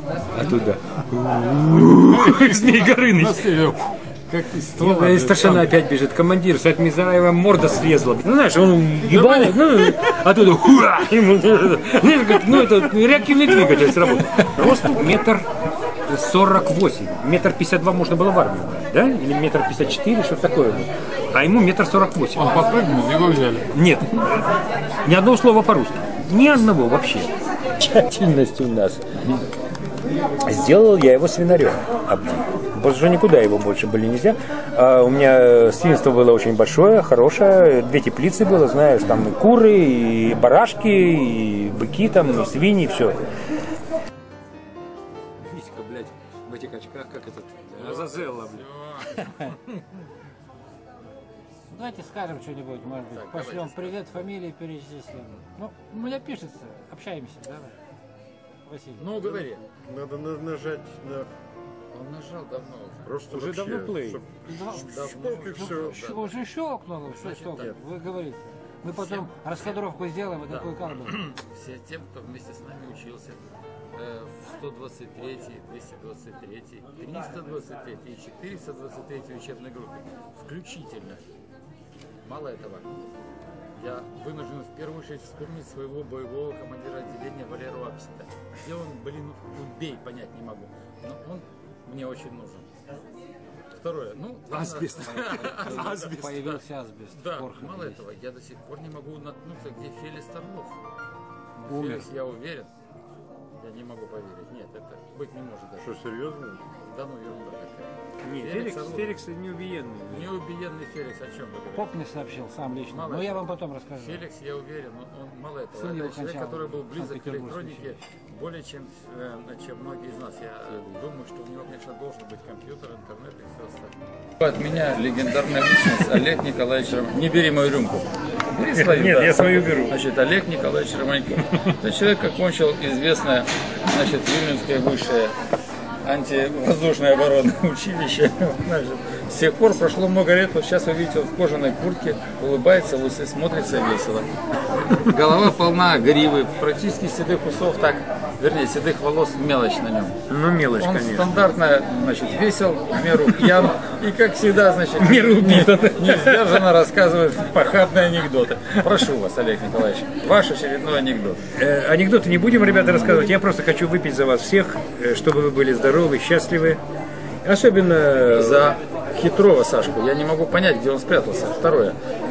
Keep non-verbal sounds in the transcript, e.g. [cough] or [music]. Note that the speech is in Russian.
Туда. Змей Горыныч. Как из ствола. И старшина опять бежит. Командир, Свет Мизаева морда срезала. Ну, знаешь, он ебал, ну, оттуда, хуа, ну, как, ну, это реактивный двигатель сработал. Рост метр сорок восемь. Метр пятьдесят два можно было в армию брать, да? Или метр пятьдесят четыре, что-то такое. А ему метр сорок восемь. Он подпрыгнул, его взяли. Нет, ни одного слова по-русски. Ни одного вообще. Тщательность у нас. Сделал я его свинарем. Абди. Потому что никуда его больше были нельзя. А у меня свинство было очень большое, хорошее. Две теплицы было, знаешь, там и куры, и барашки, и быки там, и свиньи, все. Витька, блядь, в этих очках, как этот, Азазелла, блядь. [laughs] Давайте скажем что-нибудь, может быть. Пошлем привет, фамилии перечислим. Ну, у меня пишется, общаемся, давай. Василий. Ну, говори. Надо на- нажать на Он нажал давно уже. просто Уже вообще, давно play. чтоб Давно шпок и все. Щ- Уже щелкнуло, что Значит, щелкнуло? Вы говорите. Мы потом раскадровку сделаем, и такой кадр. [clears throat] Все тем, кто вместе с нами учился э, в 123, 223, 323 и 423 учебной группе, включительно. Мало этого, я вынужден в первую очередь вспомнить своего боевого командира отделения Валеру Апсита. Где он, блин, убей, понять не могу. Но он мне очень нужен. Второе, ну... ладно. Асбест. [laughs] Асбест. Появился асбест. Да, мало есть. этого, я до сих пор не могу наткнуться, где Фелис Орлов. Умер. Фелис, я уверен. Я не могу поверить. Нет, это быть не может даже. Что, серьезно? Да ну ерунда такая. Не, Феликс Феликс. Феликс неубиенный. Неубиенный Феликс, о чем вы говорите? Поп мне сообщил сам лично. Мало Но я вам потом расскажу. Феликс, я уверен, он, он мало этого. Сын его это человек, который был близок к электронике более, чем, э, чем многие из нас. Я думаю, что у него, конечно, должен быть компьютер, интернет и все остальное. От меня легендарная личность Олег Николаевич Романьков. Не бери мою рюмку. Бери свою, Нет, да. я свою беру. Значит, Олег Николаевич Романьков. Это человек окончил известное, значит, Вильнюсское высшее антивоздушное оборонное [laughs] училище. С тех пор прошло много лет, вот сейчас вы видите, он в кожаной куртке, улыбается, лысый, смотрится весело. Голова полна гривы, практически седых усов, так, вернее, седых волос мелочь на нем. Ну, мелочь, Он конечно. стандартно, значит, весел, в меру пьян и, как всегда, значит, меру не, не сдержанно рассказывает похабные анекдоты. Прошу вас, Олег Николаевич, ваш очередной анекдот. Э, анекдоты не будем, ребята, рассказывать. Я просто хочу выпить за вас всех, э, чтобы вы были здоровы, счастливы. Особенно За хитрого Сашку. Я не могу понять, где он спрятался. Второе.